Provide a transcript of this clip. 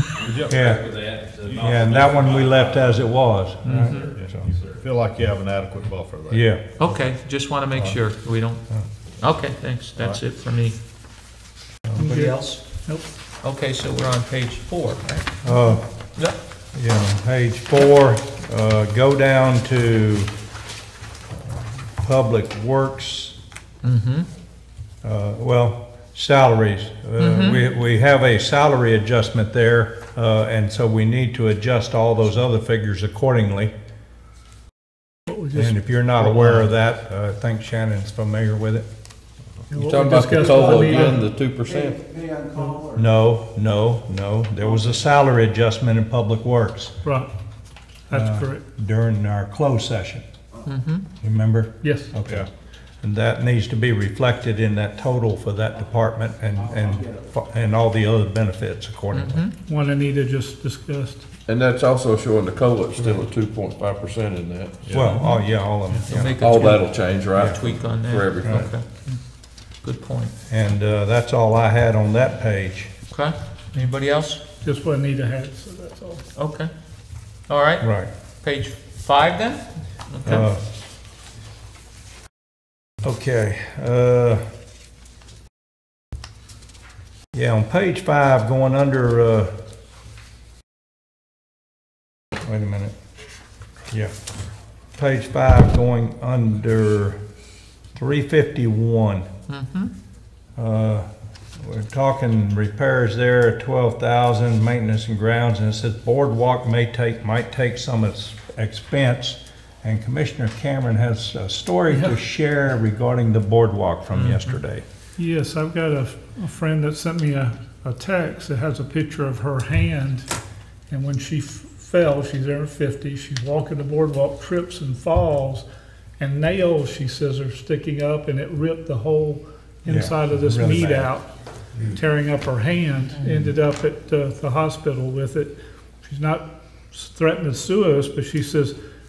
Yeah. With that. so- Yeah, and that one we left as it was. right? So, Yes, sir. Feel like you have an adequate buffer there. Yeah, Okay, just want to make Uh, sure we don't, okay, thanks, that's it for me. Anybody else? Nope. Okay, so we're on page four, right? uh, Yep. Yeah, page four, uh, go down to Public Works, Mm-hmm, uh, well, salaries. Uh, We we have a salary adjustment there, uh, and so we need to adjust all those other figures accordingly. What we just- And if you're not aware of that, uh, I think Shannon's familiar with it. what we You're talking about the discussed at COLA meeting. again, the two Pay, percent? pay on call or? No, no, no, there was a salary adjustment in Public Works Right, Uh, that's correct, during our closed session, mm-hmm, remember? yes. Okay. And that needs to be reflected in that total for that department and, and, and all the other benefits accordingly. mm-hmm, One Anita just discussed. And that's also showing the COLA is still at two point five percent in that. Well, oh, yeah, all of so them, yeah. make All a that'll change, tweak- right? tweak on that. For everything. Okay. Good point, And, uh, that's all I had on that page. okay, anybody else? Just what Anita had, so that's all. Okay, all right, Right. page five then? Okay, Uh, Okay, uh, yeah, on page five, going under, uh, wait a minute. Yeah, page five, going under three fifty-one. mm-hmm, Uh, We're talking repairs there, twelve thousand, maintenance and grounds, and it says boardwalk may take, might take some ex- expense. And Commissioner Cameron has a story to share regarding the boardwalk from yesterday. Yes, I've got a, a friend that sent me a, a text that has a picture of her hand. And when she f- fell, she's in her fifties, she's walking the boardwalk, trips and falls. And nails, she says, are sticking up and it ripped the whole Yeah, inside of this really meat bad. Mm. out, tearing up her hand. Ended up at uh, the hospital with it. She's not s- threatening to sue us, but she says,